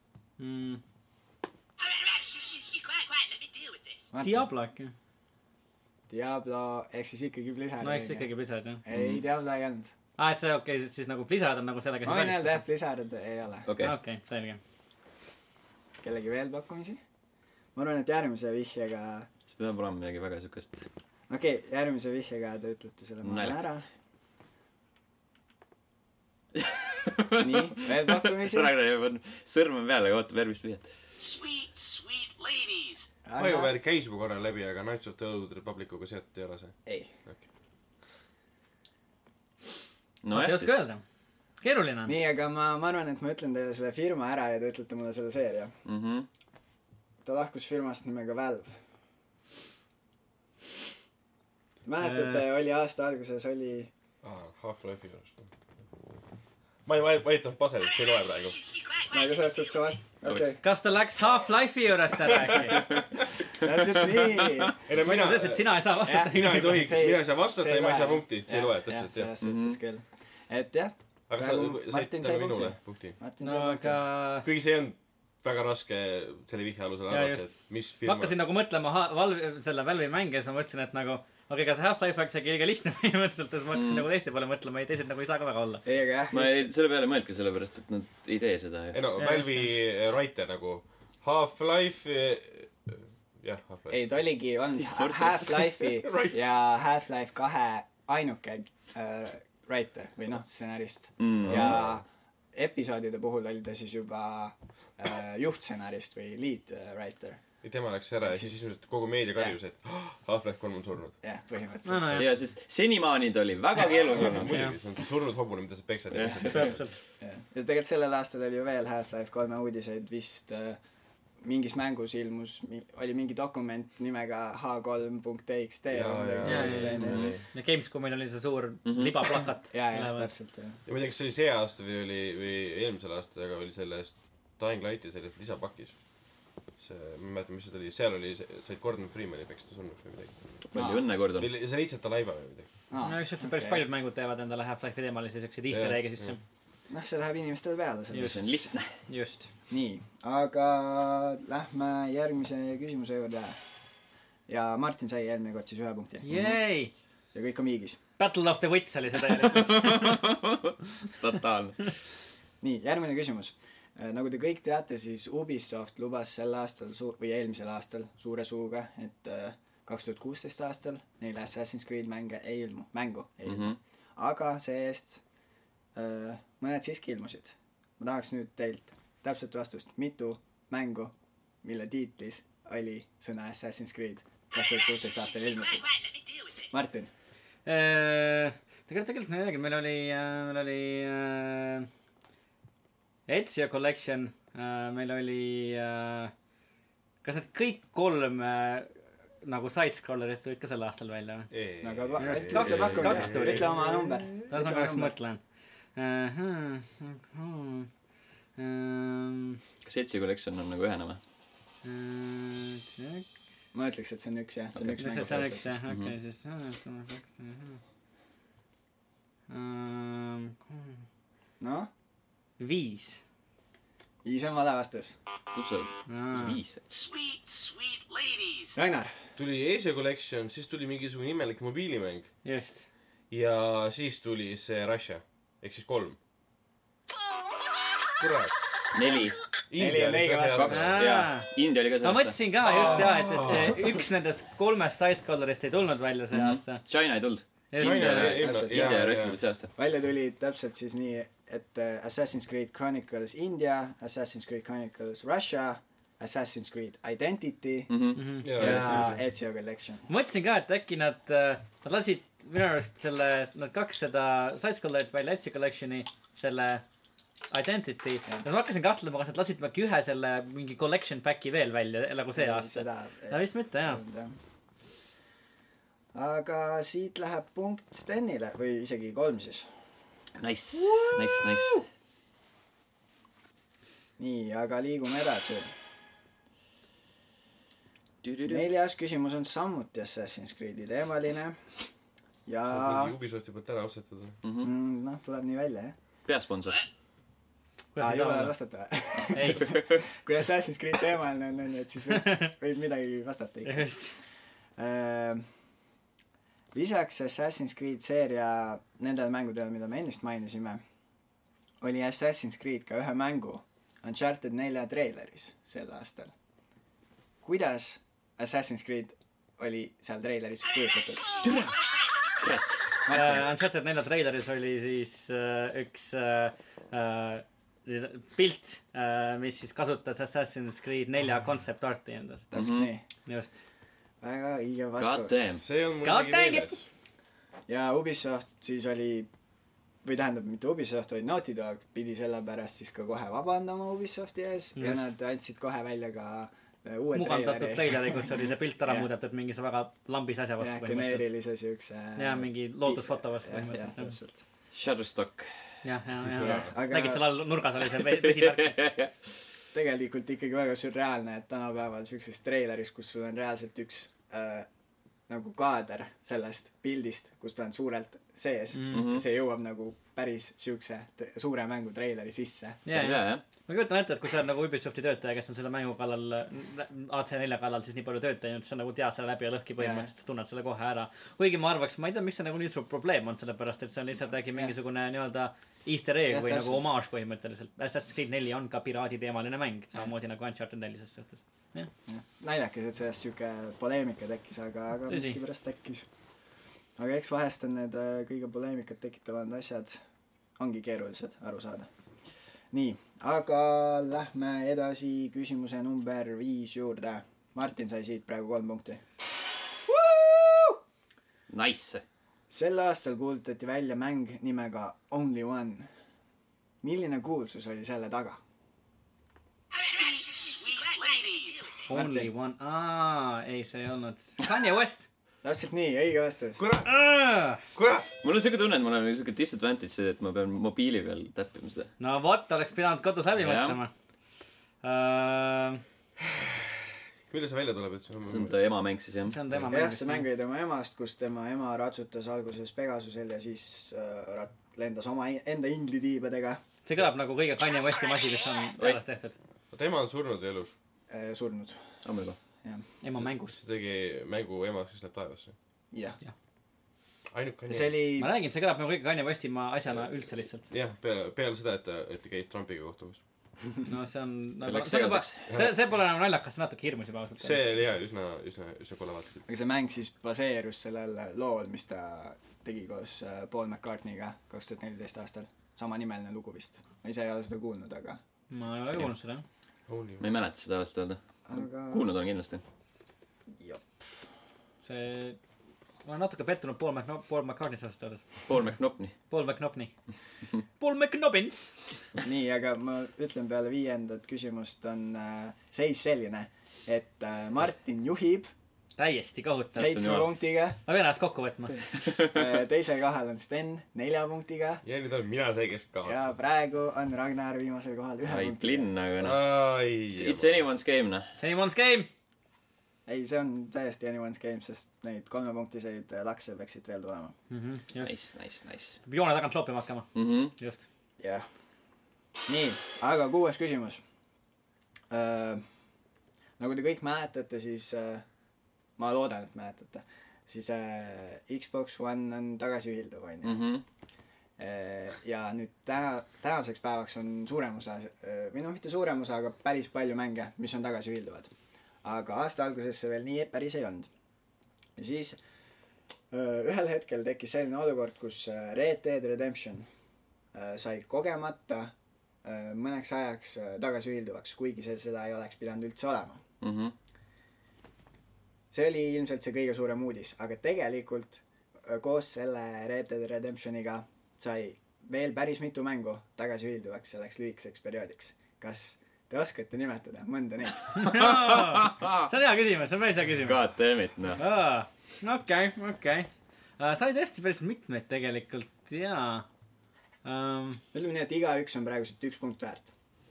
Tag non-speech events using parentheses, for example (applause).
Mm. All right, all right, shh, shh, shh, quiet, quiet, let me deal with this. Diablo äkki ? Diablo ehk siis ikkagi Blizzard . no eks ikkagi Blizzard jah . Mm. ei , Diablo ei olnud . aa , et see okei okay, , siis nagu Blizzard on nagu sellega ma võin öelda jah , Blizzard ei ole . okei , okei , selge . kellegi veel pakkumisi ? ma arvan , et järgmise vihjega , siis peab olema midagi väga siukest . (laughs) okei okay, , järgmise vihjega te ütlete selle maale ära . nii , veel pakkumisi ? Ragnar jääb , sõrm on peal , aga ootab järgmist vihjet . Sweet, sweet ladies. Bioware käis juba korra läbi , aga Knights of the Old Republicuga seotud ei ole see . ei , ei nojah , oska siis . öelda . keeruline on . nii , aga ma , ma arvan , et ma ütlen teile selle firma ära ja te ütlete mulle selle seeria . Mhm. ta lahkus firmast nimega Valve . mäletate , oli aasta alguses oli , aa , Half-Life'i juures . ma ei vaid- , vaidlenud paselit , see ei loe praegu . ma ei tea , sellest võiks Nagu vast , okei , kas ta läks Half-Life'i juurest ära äkki ? täpselt nii . ei no ma mina ütlen , lihtsalt , sina ei saa vastata . mina ei tohi , mina ei saa vastata ja ma ei saa punkti , see ei loe täpselt jah . selles suhtes küll . et jah , aga sa Praegu said Martin sai tänu minule punkti . Martin no Soomik aga . kuigi see on väga raske selle vihje alusel Jaa, arvata , just. et mis ma firma hakkasin nagu mõtlema ha- , Valve , selle Valve'i mänge ja siis ma mõtlesin , et nagu okei , kas Half-Life oleks äkki liiga lihtne (laughs) põhimõtteliselt ja siis ma hakkasin mm. nagu teiste peale mõtlema ja teised nagu ei saa ka väga olla . ei , aga jah , ma just , ei , selle peale ei mõelnudki , sellepärast et nad ei tee seda ei ju . no Jaa, Valve'i writer nagu Half-Life , jah , Half-Life . ei ta oligi , on Team Fortress. Half-Life'i (laughs) Right. ja Half-Life kahe ainuke äh, writer või noh , stsenarist . Mm. ja episoodide puhul oli ta siis juba äh, juhtstsenarist või lead äh, writer , ja tema läks ära ja siis sisuliselt kogu meedia karjus , et "Oh, Half-Life kolm on surnud . jah , no , põhimõtteliselt . no jah , ja siis senimaani ta oli vägagi elus olnud . muidugi , see on see surnud hobune , mida sa peksad ja Jah. peksad ja peksad . täpselt . ja tegelikult sellel aastal oli ju veel Half-Life kolme uudiseid vist äh, mingis mängus ilmus , oli mingi dokument nimega h3.txt Jaa, jaa, jaa, jaa, ja , ja Gamescomil oli see suur mm -hmm. (laughs) libaplakat ja täpselt jah . ja ma ei tea , kas see oli see aasta või oli , või eelmisel aastal , aga oli selles Dying Lighti selles lisapakis . see , ma ei mäleta , mis see oli , seal oli , said Gordon Freemani peksta surnuks või midagi . palju õnne kord on . või li- sa leidsid ta laiva või midagi . no eks üldse päris okay. paljud mängud teevad endale Half-Life'i teemalisi siukseid easter Jah, egg'e sisse . noh , see läheb inimestele peale selles see on lihtne . just . nii , aga lähme järgmise küsimuse juurde . ja Martin sai eelmine kord siis ühe punkti Yay! ja kõik on viigis . Battle of the Wits oli see täielikult . (laughs) totaalne . nii , järgmine küsimus . nagu te kõik teate , siis Ubisoft lubas sel aastal su- või eelmisel aastal suure suuga , et äh, kaks tuhat kuusteist aastal neile Assassin's Creed mänge ei ilmu , mängu ei ilmu mm . -hmm. aga see-eest äh, mõned siiski ilmusid . ma tahaks nüüd teilt täpset vastust , mitu mängu , mille tiitlis oli sõna Assassin's Creed kaks tuhat kuusteist aastal ilmusid . Quiet, let me deal with this. Martin , Äh, tegelikult , tegelikult ma ei teagi , meil oli , meil oli äh, Ezio Collection , meil oli äh, , kas need kõik kolm äh, nagu side-scrollerit tulid ka sel aastal välja või ? aga pa- ei , Minu arust ütle kaks- pakkumine kaks , tuli. ütle oma number . ühesõnaga , eks ma mõtlen . Äh, kas Etsi kollektsioon on nagu ühene või ? ma ütleks , et see on üks jah , see on üks mäng . see on üks jah , okei , siis äh, ütleme kaks äh, . noh , viis . viis on vale vastus . kus see , kus see viis ? Sweet, sweet ladies. Ragnar . tuli Asia Collection , siis tuli mingisugune imelik mobiilimäng just ja siis tuli see Russia ehk siis kolm . kurat . neli . Neli ja neiga vastu. jaa Aa. , India oli ka ma selles . mõtlesin ka just jaa , et , et eh, üks nendest kolmest Sidecolorist ei tulnud välja see Mhm. aasta . China ei tulnud . India ja Russia tulid see aasta . välja tuli täpselt siis nii , et äh, Assassin's Creed Chronicles India , Assassin's Creed Chronicles Russia , Assassin's Creed Identity Mhm. Mm. ja Ezio Collection . Mhm. mõtlesin ka , et äkki nad , nad lasid minu arust selle , nad kaks seda Sidecolorit välja , Etsi Collection'i , selle Identity . ja siis ma hakkasin kahtlema , kas nad lasid äkki ühe selle mingi collection pack'i veel välja nagu see aasta . seda äh, no vist mitte jaa . jah . aga siit läheb punkt Stenile või isegi kolm siis . Nice , nice , nice . nii , aga liigume edasi . neljas küsimus on samuti Assassin's Creed'i teemaline . ja mingi Ubisofti poolt ära ostetud või ? mm, noh , tuleb nii välja jah . peasponsor . aa , kuidas ei ole ei saa vastata (laughs) või ? olla ? kui Assassin's Creed teemaline on , on ju , et siis võib, võib midagi vastata ikka ei , (laughs) just . Ehm, lisaks Assassin's Creed seeria nendele mängudele , mida me ennist mainisime , oli Assassin's Creed ka ühe mängu Uncharted nelja treileris sel aastal . kuidas Assassin's Creed oli seal treileris kujutatud ? Mhm. Äh, Uncharted nelja treileris oli siis äh, üks äh, äh, pilt äh, , mis siis kasutas Assassin's Creed nelja concept art'i endas . täpselt nii , just . väga õige God vastus . damn . see on mul God muidugi dang it! meeles . ja Ubisoft siis oli , või tähendab , mitte Ubisoft , vaid Naughty Dog pidi selle pärast siis ka kohe vabandama Ubisofti ees ja Just. nad andsid kohe välja ka äh, uue mugandatud treileri . treileri , kus oli see pilt ära Jah. muudetud mingise väga lambis asja vastu (laughs) jah , geneerilise siukse . Jaa, mingi loodusfoto vastu põhimõtteliselt . põhimõtteliselt, jah , jah. täpselt . Shutterstock . jah , jah , Jah, jah . aga- nägid seal all nurgas oli see ve- (laughs) vesimärk . (laughs) tegelikult ikkagi väga sürreaalne , et tänapäeval siukses treileris , kus sul on reaalselt üks äh, nagu kaader sellest pildist , kus ta on suurelt sees Mhm. mm. , see jõuab nagu päris siukse t- suure mängu treileri sisse . ja , päris ja hea , jah . ma kujutan ette , et kui sa oled nagu Ubisofti töötaja , kes on selle mängu kallal , AC4 kallal siis nii palju tööd teinud , sa nagu tead selle läbi ja lõhki põhimõtteliselt , sa tunned selle kohe ära . kuigi ma arvaks , ma ei tea , miks see nagu nii suur probleem on , sellepärast et see on lihtsalt äkki mingisugune nii-öelda easter egg Jah, või nagu täpselt. homaaž põhimõtteliselt . Assassin's Creed neli on ka piraaditeemaline mäng , samamoodi nagu Uncharted neli ses suhtes . jah , naljakas , et sellest siuke poleemika tekkis , aga , aga Tõsi. miskipärast tekkis . aga eks vahest on need äh, kõige poleemikat tekitavad asjad , ongi keerulised aru saada . nii , aga lähme edasi küsimuse number viis juurde . Martin sai siit praegu kolm punkti . Nice . sel aastal kuulutati välja mäng nimega Only One . milline kuulsus oli selle taga ? Sweet ladies. Only one , aa , ei see ei olnud . Kanye West . täpselt nii , õige vastus . kurat , kurat , mul on siuke tunne , et mul on siuke disadvantage see , et ma pean mobiili peal täppima seda . no vot , oleks pidanud kodus läbi Jah. mõtlema . Uh, millal see välja tuleb , et sul on see on ta ema mäng siis jah . see on tema jah , see mäng oli tema emast , kus tema ema ratsutas alguses Pegasusel ja siis äh, rat- , lendas oma i- enda inglitiibadega see kõlab nagu kõige Kanye Westi asi , mis on Oi. alles tehtud . oota , ema on surnud elus . äh, surnud . homme juba . ema mängus . see tegi mängu ema , kes läheb taevasse . jah . ainuke see . oli , ma räägin , see kõlab nagu kõige Kanye Westimaa asjana üldse lihtsalt . jah , peale , peale seda , et ta , et ta käis Trumpiga kohtumas . no see (laughs) on nagu , läks see on juba , segaseks. see , see pole enam naljakas , see on natuke hirmus juba ausalt see oli . jah , üsna , üsna , üsna kole vaata . aga see mäng siis baseerus sellel lool , mis ta tegi koos äh, Paul McCartney'ga kaks tuhat neliteist aastal . samanimeline lugu vist . ma ise ei ole seda kuulnud , aga , ma ei ole kuulnud seda . ma ei mäleta seda ausalt öelda . aga kuulnud olen kindlasti . jah , see , ma olen natuke pettunud Paul Mc- , Paul McCartney's ausalt öeldes . Paul (laughs) McNopni . Paul (laughs) McNobney . Paul McNobbins . nii , aga ma ütlen peale viiendat küsimust on äh, seis selline , et äh, Martin juhib täiesti kohutav . Seits- seitsme jumal. punktiga , ma pean ennast kokku võtma . Äh, teisel kahel on Sten nelja punktiga ja nüüd olen mina see , kes ja kaotab . praegu on Ragnar viimasel kohal ühe ai , punktiga . plinn , aga noh . ai . It's anyone's game , noh . Anyone's game . ei , see on täiesti anyone's game , sest neid kolmepunktiseid äh, lakse peaksid veel tulema . Mhm, just , Nice , nice , nice . Mhm, peab joone tagant loopima hakkama . mhmh . just . (laughs) jah . nii , aga kuues küsimus . nagu te kõik mäletate , siis äh, ma loodan , et mäletate , siis äh, Xbox One on tagasiühilduv , onju . mhmh . Äh, ja nüüd täna , tänaseks päevaks on suurem osa , või no mitte suurem osa , aga päris palju mänge , mis on tagasiühilduvad . aga aasta alguses see veel nii päris ei olnud . ja siis öö, ühel hetkel tekkis selline olukord , kus öö, Red Dead Redemption öö, sai kogemata öö, mõneks ajaks öö, tagasiühilduvaks , kuigi see seda ei oleks pidanud üldse olema . mhmh . see oli ilmselt see kõige suurem uudis , aga tegelikult öö, koos selle Red Dead Redemptioniga sai veel päris mitu mängu tagasiühilduvaks selleks lühikeseks perioodiks . kas te oskate nimetada mõnda neist ? see on hea küsimus , see on päris hea küsimus . God damn it , noh . aa , Ah, okei , okei . sai tõesti päris mitmeid tegelikult Ehm, ja um, . ütleme nii , et igaüks on praeguselt üks punkt väärt .